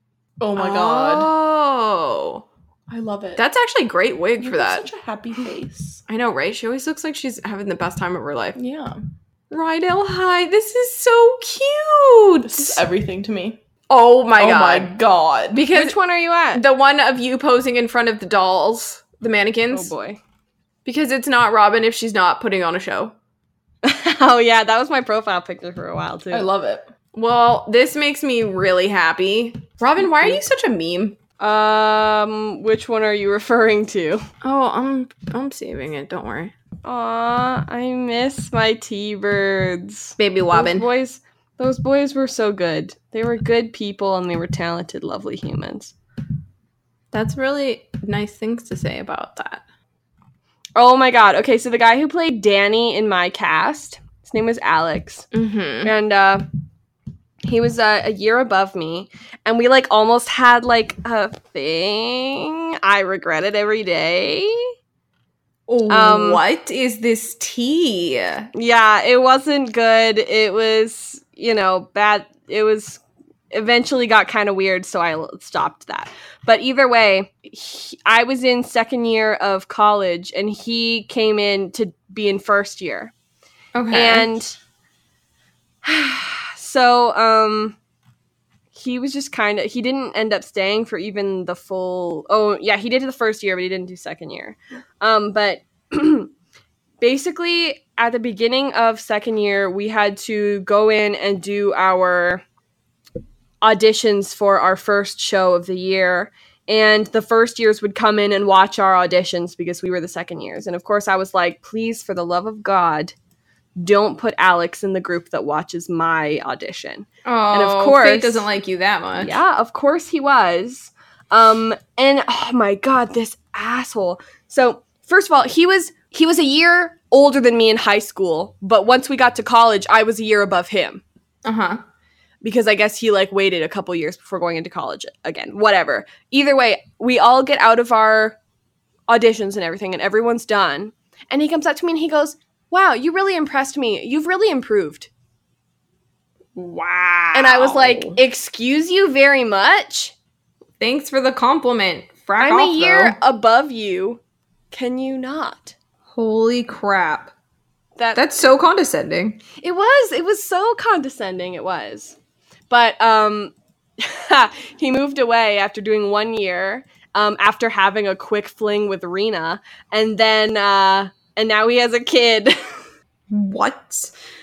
oh my god, Oh. I love it. That's actually a great wig You for have that. Such a happy face. I know, right? She always looks like she's having the best time of her life. Yeah. Rydell High, this is so cute. This is everything to me. oh my oh god. my god. Because Which one are you at? the one of you posing in front of the dolls, the Oh mannequins, boy. because it's not Robin if she's not putting on a show. oh yeah, that was my profile picture for a while too. I love it. Well, this makes me really happy. Robin, why are you such a meme? um, which one are you referring to? Oh, I'm I'm saving it. Don't worry, Aw, I miss my T-birds. baby Those Robin. boys, those boys were so good. They were good people and they were talented, lovely humans. That's really nice things to say about that. Oh my god. Okay, so the guy who played Danny in my cast, his name was Alex. Mm-hmm. And uh he was uh, a year above me and we like almost had like a thing. I regret it every day. Um, what is this tea? Yeah, it wasn't good. It was, you know, bad. It was eventually got kind of weird, so I l- stopped that. But either way, he- I was in second year of college and he came in to be in first year. Okay. And so um he was just kind of he didn't end up staying for even the full oh yeah, he did the first year, but he didn't do second year. Um but basically at the beginning of second year, we had to go in and do our auditions for our first show of the year. And the first years would come in and watch our auditions because we were the second years. And of course, I was like, please, for the love of God, don't put Alex in the group that watches my audition. oh, and of Fate course- doesn't like you that much. Yeah, of course he was. Um, and oh my god, this asshole. So first of all, he was he was a year older than me in high school, but once we got to college, I was a year above him Uh huh. because I guess he like waited a couple years before going into college again. Whatever. Either way, we all get out of our auditions and everything, and everyone's done. And he comes up to me and he goes, "Wow, you really impressed me. You've really improved." Wow. And I was like, "Excuse you very much. thanks for the compliment. Frack I'm off, a year though. above you. Can you not?" Holy crap. That That's so condescending. It was. It was so condescending. It was. But um, he moved away after doing one year. Um, after having a quick fling with Rena, and then uh, and now he has a kid. What?